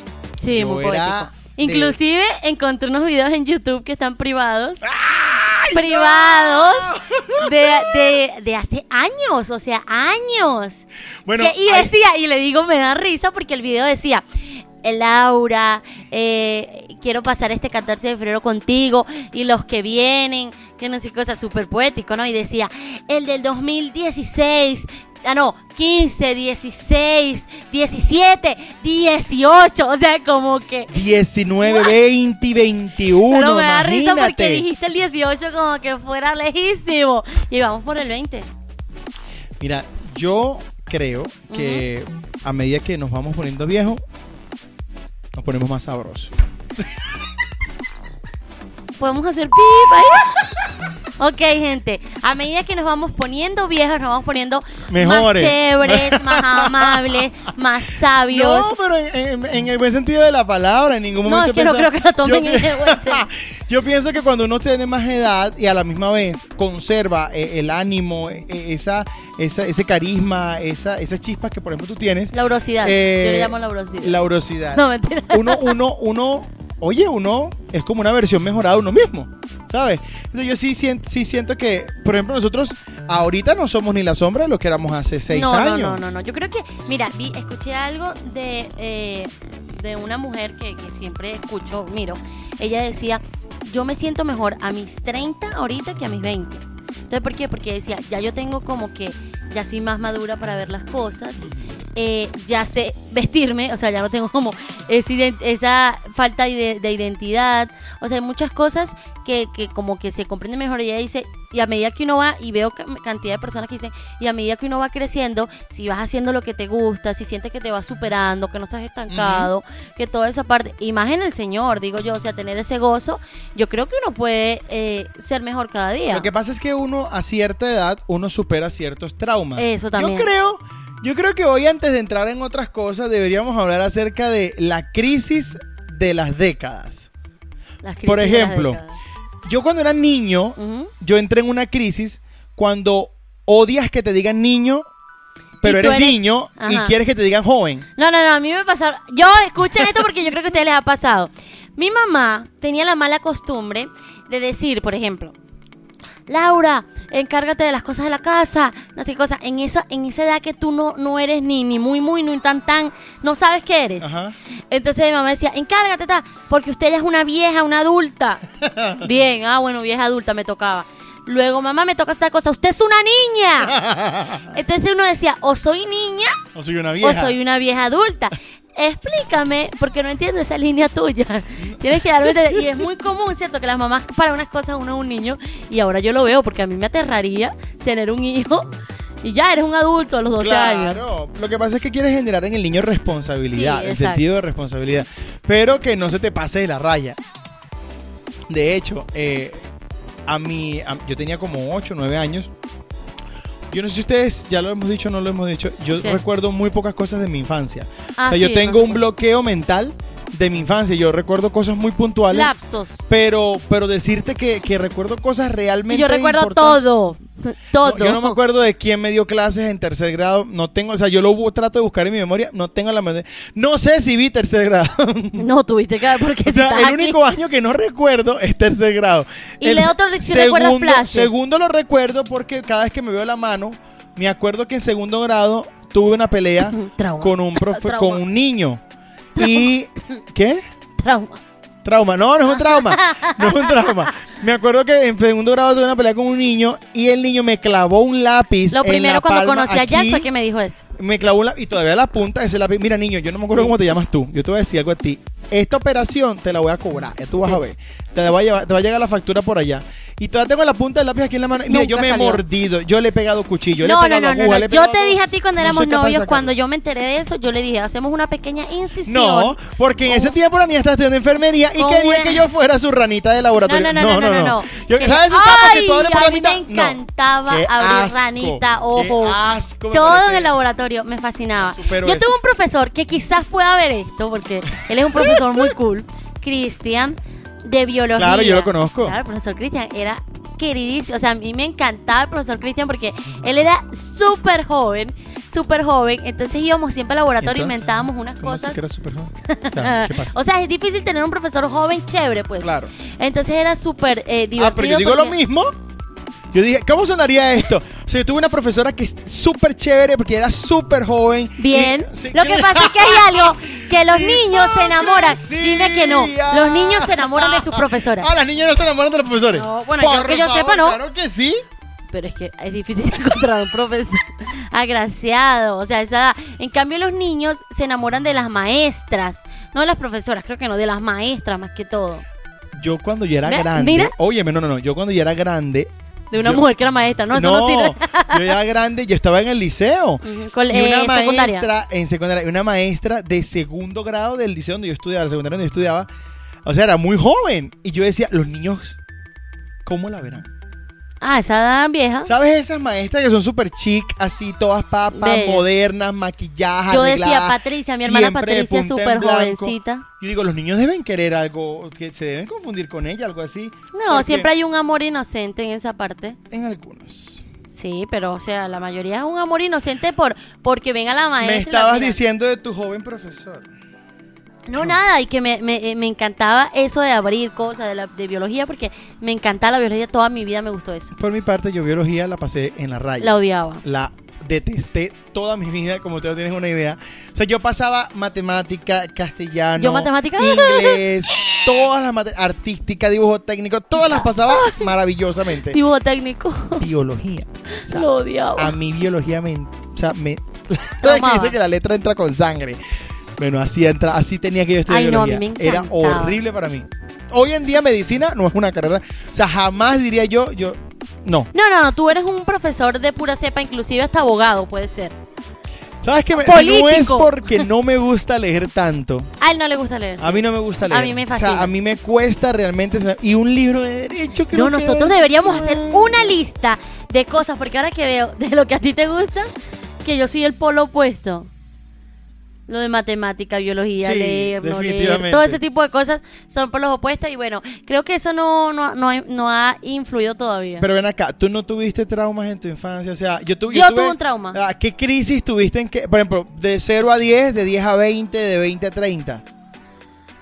Sí, Yo muy poético. de- Inclusive encontré unos videos en YouTube que están privados. privados de, de, de hace años, o sea, años. Bueno, Que- y hay- decía, y le digo, me da risa porque el video decía, "Eh, Laura, eh, quiero pasar este 14 de febrero contigo y los que vienen, que no sé, cosas súper poético, ¿no? Y decía, el del 2016, ah, no, 15, 16, 17, 18, o sea, como que... 19, 20 y 21. Pero me da risa porque dijiste el 18 como que fuera lejísimo. Y vamos por el 20. Mira, yo creo que a medida que nos vamos poniendo viejos, nos ponemos más sabrosos. Podemos hacer pip ahí. Ok, gente. A medida que nos vamos poniendo viejos, nos vamos poniendo Mejores. más chéveres, más amables, más sabios. No, pero en, en- en el buen sentido de la palabra, en ningún No, momento es que no creo que lo tomen yo en el buen sentido. Yo pienso que cuando uno tiene más edad y a la misma vez conserva eh, el ánimo, eh, esa, esa- ese carisma, esa, esa chispa que por ejemplo tú tienes, Laurosidad. Eh, Yo le llamo laurosidad. la urosidad. No, mentira. uno, uno, uno, oye, uno es como una versión mejorada de uno mismo, ¿sabes? Entonces yo sí siento, sí siento que, por ejemplo, nosotros ahorita no somos ni la sombra de lo que éramos hace seis no, años. No, no, no, no. Yo creo que, mira, vi, escuché algo de, eh, de una mujer que, que siempre escucho, miro. Ella decía, yo me siento mejor a mis 30 ahorita que a mis 20. Entonces, ¿por qué? Porque decía, ya yo tengo como que, ya soy más madura para ver las cosas, eh, ya sé vestirme, o sea, ya no tengo como ident- esa falta de, de identidad, o sea, hay muchas cosas que, que como que se comprenden mejor. Ella dice, y a medida que uno va, y veo ca- cantidad de personas que dicen, y a medida que uno va creciendo, si vas haciendo lo que te gusta, si sientes que te vas superando, que no estás estancado, que toda esa parte, y más en el Señor, digo yo, o sea, tener ese gozo, yo creo que uno puede eh, ser mejor cada día. Lo que pasa es que uno a cierta edad uno supera ciertos traumas. Eso también. Yo creo, yo creo que hoy antes de entrar en otras cosas deberíamos hablar acerca de la crisis de las décadas. Las crisis por de las ejemplo, décadas. Yo cuando era niño, yo entré en una crisis cuando odias que te digan niño, pero eres, eres- niño y quieres que te digan joven. No, no, no, a mí me pasaron. Yo, escuchen esto porque yo creo que a ustedes les ha pasado. Mi mamá tenía la mala costumbre de decir, por ejemplo, Laura, encárgate de las cosas de la casa, no sé qué cosa. En esa, en esa edad que tú no, no eres ni, ni muy, muy, ni tan, tan, no sabes qué eres. Ajá. Entonces mi mamá decía, encárgate, ta, porque usted ya es una vieja, una adulta. Bien, ah, bueno, vieja adulta me tocaba. Luego, mamá, me toca esta cosa, usted es una niña. Entonces uno decía, o soy niña O soy una o vieja. soy una vieja adulta. Explícame, porque no entiendo esa línea tuya. Tienes que darme. de- Y es muy común, ¿cierto? Que las mamás para unas cosas uno es un niño. Y ahora yo lo veo, porque a mí me aterraría tener un hijo y ya eres un adulto a los 12 años. Claro, lo que pasa es que quieres generar en el niño responsabilidad, Sí, el sentido de responsabilidad, pero que no se te pase de la raya. De hecho, eh, a mí, a- yo tenía como 8 o 9 años. Yo no sé si ustedes ya lo hemos dicho o no lo hemos dicho. Yo ¿Qué? recuerdo muy pocas cosas de mi infancia. Ah, o sea, yo sí, tengo un bloqueo mental de mi infancia. Yo recuerdo cosas muy puntuales. Lapsos. Pero, pero decirte que, que recuerdo cosas realmente Y yo recuerdo todo. Todo. No, yo no me acuerdo de quién me dio clases en tercer grado. No tengo, o sea, yo lo trato de buscar en mi memoria. No tengo la memoria. No sé si vi tercer grado. No tuviste que ver porque o si sea, el aquí- único año que no recuerdo es tercer grado. Y El otro recuerdas segundo, flashes. segundo lo recuerdo porque cada vez que me veo la mano, me acuerdo que en segundo grado tuve una pelea con un profe, con un niño. Y ¿qué? Trauma. Trauma. No, no es un trauma. No es un trauma. Me acuerdo que en segundo grado tuve una pelea con un niño y el niño me clavó un lápiz. Lo en primero la cuando palma conocí a Jack aquí. fue que me dijo eso. Me clavó un lápiz y todavía la punta de ese lápiz. Mira, niño, yo no me acuerdo Sí. cómo te llamas tú. Yo te voy a decir algo a ti. Esta operación te la voy a cobrar. Tú vas Sí. a ver. Te va a, llevar- te va a llegar la factura por allá. Y todavía tengo la punta del lápiz aquí en la mano. Mira, Nunca yo me he mordido. Yo le he pegado cuchillo. le he No, no, pegado no, no, aguja, no. Yo te dije a ti cuando No éramos novios, cuando yo me enteré de eso, yo le dije, hacemos una pequeña incisión. No, porque en ese tiempo la niña estaba estudiando enfermería y Con quería una- que yo fuera su ranita de No, laboratorio. no, no, no, no, no. Yo- ¿Sabes esos sapos que tú abres por la a mí mitad? me encantaba Qué abrir asco, ranita, qué ojo. asco me Todo parece en el laboratorio me fascinaba. Yo tuve un profesor que quizás pueda ver esto, porque él es un profesor muy cool, Cristian, de biología. Claro, yo lo conozco. Claro, el profesor Cristian era queridísimo. O sea, a mí me encantaba el profesor Cristian porque él era súper joven, súper joven. Entonces íbamos siempre al laboratorio Entonces, inventábamos unas ¿cómo así cosas. que era súper joven? O sea, ¿Qué pasa? O sea, es difícil tener un profesor joven chévere, pues. Claro. Entonces era súper eh, divertido. Ah, pero yo digo lo mismo. Yo dije, ¿cómo sonaría esto? O sea, yo tuve una profesora que es súper chévere porque era súper joven. Bien. Y- sí, Lo que pasa es que hay algo que los niños se enamoran. Dime que no. Los niños se enamoran de sus profesoras. Ah, las niñas no se enamoran de los profesores. No, bueno, yo que yo favor, sepa, no. Claro que sí. Pero es que es difícil encontrar un profesor agraciado. O sea, esa edad. En cambio, los niños se enamoran de las maestras. No de las profesoras, creo que no, de las maestras más que todo. Yo cuando yo era Ve- grande. mira. Óyeme, no, no, no. Yo cuando yo era grande. De una Yo- mujer que era maestra. No, eso no, sirve. yo era grande, yo estaba en el liceo. Col- y una eh, maestra secundaria. en secundaria, una maestra de segundo grado del liceo donde yo estudiaba, la secundaria donde yo estudiaba, o sea, era muy joven. Y yo decía, los niños, ¿cómo la verán? Ah, esa vieja. ¿Sabes esas maestras que son súper chic, así, todas papas, Bellas. modernas, maquilladas, Yo decía, Patricia, mi hermana siempre de Patricia, punta en súper blanco? jovencita. Yo digo, los niños deben querer algo, que se deben confundir con ella, algo así. No, Porque siempre hay un amor inocente en esa parte. En algunos. Sí, pero o sea, la mayoría es un amor inocente por porque ven a la maestra. Me la estabas miran. diciendo de tu joven profesor. No, nada, y que me, me, eh, me encantaba eso de abrir cosas de, la, de biología, porque me encantaba la biología, toda mi vida me gustó eso. Por mi parte, yo biología la pasé en la raya. La odiaba. la detesté toda mi vida, como ustedes no tienen una idea. O sea, yo pasaba matemática, castellano, ¿Yo matemática? inglés, todas las materias, artística, dibujo técnico, todas las pasaba maravillosamente. Dibujo técnico. Biología. O sea, Lo odiaba. a mi biología me, o sea, me Lo ¿Sabes que dice que la letra entra con sangre? Bueno, así entra, así tenía que yo estudiar Ay, no, a mí biología. me Era horrible para mí. Hoy en día medicina no es una carrera, o sea, jamás diría yo, yo no. No, no, no, tú eres un profesor de pura cepa, inclusive hasta abogado puede ser. ¿Sabes qué? Político. No es porque no me gusta leer tanto. A él no le gusta leer. A mí no me gusta A leer. mí me O fascina. sea, a mí me cuesta realmente. Y un libro de derecho que No, nosotros deberíamos hacer una lista de cosas, porque ahora que veo de lo que a ti te gusta, que yo soy el polo opuesto. Lo de matemática, biología, Sí, leer, no leer, todo ese tipo de cosas son polos opuestos y bueno, creo que eso no, no, no, ha- no ha influido todavía. Pero ven acá, tú no tuviste traumas en tu infancia. O sea, yo, tu- Yo tuve- tuve un trauma. Ah, ¿Qué crisis tuviste en qué? Por ejemplo, de 0 a 10, de 10 a 20, de 20 a 30.